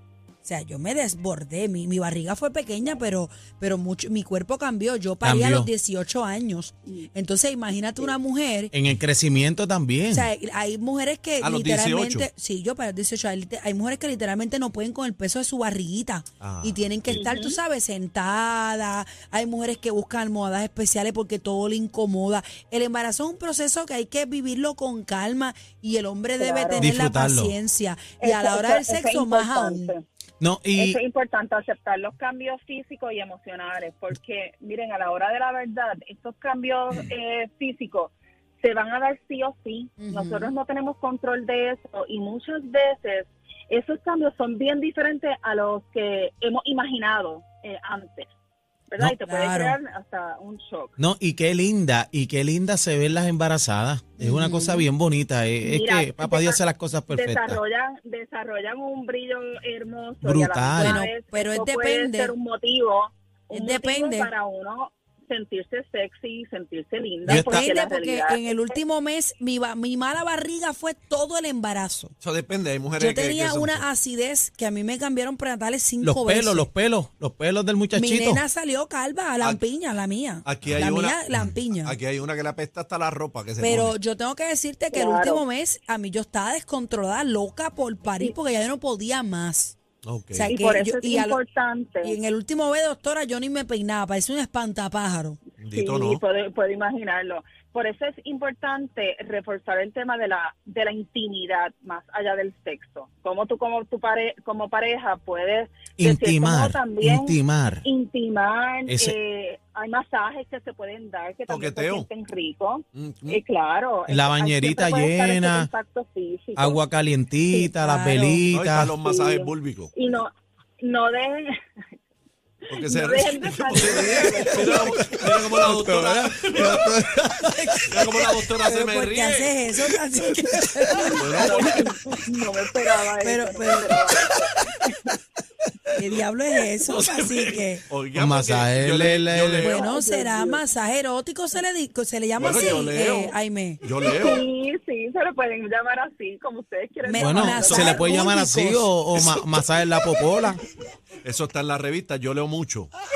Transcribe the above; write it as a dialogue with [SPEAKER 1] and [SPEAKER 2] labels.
[SPEAKER 1] O sea, yo me desbordé. Mi, mi barriga fue pequeña, pero, pero mucho, mi cuerpo cambió. Yo parí a
[SPEAKER 2] Cambió.
[SPEAKER 1] los 18 años. Entonces, imagínate una mujer.
[SPEAKER 2] en el crecimiento también.
[SPEAKER 1] O sea, hay mujeres que
[SPEAKER 3] A los
[SPEAKER 1] literalmente.
[SPEAKER 3] 18.
[SPEAKER 1] Sí, yo para los 18. Hay, lite- hay mujeres que literalmente no pueden con el peso de su barriguita.
[SPEAKER 3] Ah,
[SPEAKER 1] y tienen que estar, tú sabes, sentadas. Hay mujeres que buscan almohadas especiales porque todo le incomoda. El embarazo es un proceso que hay que vivirlo con calma y el hombre debe
[SPEAKER 4] Claro.
[SPEAKER 1] tener la
[SPEAKER 2] Disfrutarlo.
[SPEAKER 1] paciencia. Y
[SPEAKER 4] Eso-
[SPEAKER 1] a la hora
[SPEAKER 4] eso-
[SPEAKER 1] del
[SPEAKER 4] eso es
[SPEAKER 1] sexo, más aún.
[SPEAKER 4] importante.
[SPEAKER 2] no, y
[SPEAKER 4] Eso es importante, aceptar los cambios físicos y emocionales, porque miren, a la hora de la verdad, estos cambios eh, físicos se van a dar sí o sí.
[SPEAKER 1] Ujú.
[SPEAKER 4] Nosotros no tenemos control de eso y muchas veces esos cambios son bien diferentes a los que hemos imaginado eh, antes, ¿verdad?
[SPEAKER 2] No,
[SPEAKER 4] y te puede
[SPEAKER 1] claro.
[SPEAKER 4] crear hasta un shock.
[SPEAKER 2] no, y qué linda, y qué linda se ven las embarazadas. Es una cosa bien bonita. eh, Es,
[SPEAKER 4] Mira,
[SPEAKER 2] que papá Dios
[SPEAKER 4] desa-
[SPEAKER 2] hace las cosas perfectas.
[SPEAKER 4] Desarrollan, desarrollan un brillo hermoso.
[SPEAKER 2] Brutal.
[SPEAKER 4] Y a
[SPEAKER 1] Bueno,
[SPEAKER 4] la misma vez,
[SPEAKER 1] pero es
[SPEAKER 4] esto
[SPEAKER 1] depende.
[SPEAKER 4] Puede ser un motivo.
[SPEAKER 1] Es
[SPEAKER 4] Un motivo
[SPEAKER 1] depende.
[SPEAKER 4] para uno sentirse sexy, sentirse linda.
[SPEAKER 2] Yo está-
[SPEAKER 4] porque, la
[SPEAKER 1] Depende, porque
[SPEAKER 4] realidad
[SPEAKER 1] en el último mes mi, ba- mi mala barriga fue todo el embarazo.
[SPEAKER 3] Eso depende, hay mujeres
[SPEAKER 1] Yo
[SPEAKER 3] que- que
[SPEAKER 1] tenía
[SPEAKER 3] son-
[SPEAKER 1] una acidez que a mí me cambiaron prenatales cinco
[SPEAKER 2] Los
[SPEAKER 1] veces.
[SPEAKER 2] pelos, los pelos, los pelos del
[SPEAKER 1] Mi
[SPEAKER 2] muchachito.
[SPEAKER 1] nena salió calva, lampiña, la mía.
[SPEAKER 3] Aquí hay
[SPEAKER 1] la
[SPEAKER 3] una-
[SPEAKER 1] mía, lampiña.
[SPEAKER 3] Aquí hay una que le apesta hasta la ropa que se
[SPEAKER 1] Pero
[SPEAKER 3] pone.
[SPEAKER 1] yo tengo que decirte que el
[SPEAKER 4] Claro.
[SPEAKER 1] último mes a mí yo estaba descontrolada, loca por París, porque ya yo no podía más.
[SPEAKER 3] Ok.
[SPEAKER 1] o sea,
[SPEAKER 4] y
[SPEAKER 1] que
[SPEAKER 4] por eso
[SPEAKER 1] yo-
[SPEAKER 4] es
[SPEAKER 1] y a lo-
[SPEAKER 4] importante.
[SPEAKER 1] Y en el último B, doctora, yo ni me peinaba, parecía un espantapájaro.
[SPEAKER 4] Sí,
[SPEAKER 3] Dito no.
[SPEAKER 4] puedo, puedo imaginarlo. Por eso es importante reforzar el tema de la, de la intimidad más allá del sexo. Cómo tú como, tu pare, como pareja puedes de cierto modo,
[SPEAKER 2] Intimar,
[SPEAKER 4] también
[SPEAKER 2] intimar.
[SPEAKER 4] intimar.
[SPEAKER 2] Ese-
[SPEAKER 4] eh, hay masajes que se pueden dar que también se
[SPEAKER 3] Toqueteo.
[SPEAKER 4] sienten ricos.
[SPEAKER 3] Mm, mm.
[SPEAKER 4] Eh, claro.
[SPEAKER 2] Mm-hmm. La
[SPEAKER 4] hay-
[SPEAKER 2] bañerita
[SPEAKER 4] siempre puede estar ese
[SPEAKER 2] llena,
[SPEAKER 4] contacto físico.
[SPEAKER 2] Agua calientita,
[SPEAKER 1] Sí,
[SPEAKER 2] las
[SPEAKER 1] claro.
[SPEAKER 3] Ahí están
[SPEAKER 2] velitas.
[SPEAKER 3] los masajes búlbicos.
[SPEAKER 4] Y no, no dejen,
[SPEAKER 3] Porque se
[SPEAKER 4] no dejen de salir.
[SPEAKER 3] Mira, cómo- mira cómo la doctora. mira cómo la doctora se
[SPEAKER 1] Pero
[SPEAKER 3] me
[SPEAKER 1] ¿por qué
[SPEAKER 3] ríe.
[SPEAKER 1] haces eso? Así que-
[SPEAKER 4] no me esperaba eso,
[SPEAKER 1] Pero- pero-
[SPEAKER 4] no me esperaba eso.
[SPEAKER 1] ¿Qué diablo es eso? Así que...
[SPEAKER 3] Oiga,
[SPEAKER 2] Un
[SPEAKER 3] porque
[SPEAKER 2] masaje,
[SPEAKER 3] yo le-
[SPEAKER 2] le-
[SPEAKER 3] yo
[SPEAKER 2] le-
[SPEAKER 3] leo.
[SPEAKER 1] Bueno,
[SPEAKER 4] Dios
[SPEAKER 1] será
[SPEAKER 4] mío.
[SPEAKER 1] masaje erótico, se le, di- se le llama
[SPEAKER 3] Bueno, yo
[SPEAKER 1] así,
[SPEAKER 3] leo.
[SPEAKER 1] eh, Aime.
[SPEAKER 3] Yo leo.
[SPEAKER 4] Sí, sí, se lo pueden llamar así, como ustedes quieren.
[SPEAKER 1] Me-
[SPEAKER 2] Bueno,
[SPEAKER 4] llamarlo.
[SPEAKER 2] se le puede llamar así o, o ma- masaje en la popola.
[SPEAKER 3] Eso está en la revista, yo leo mucho.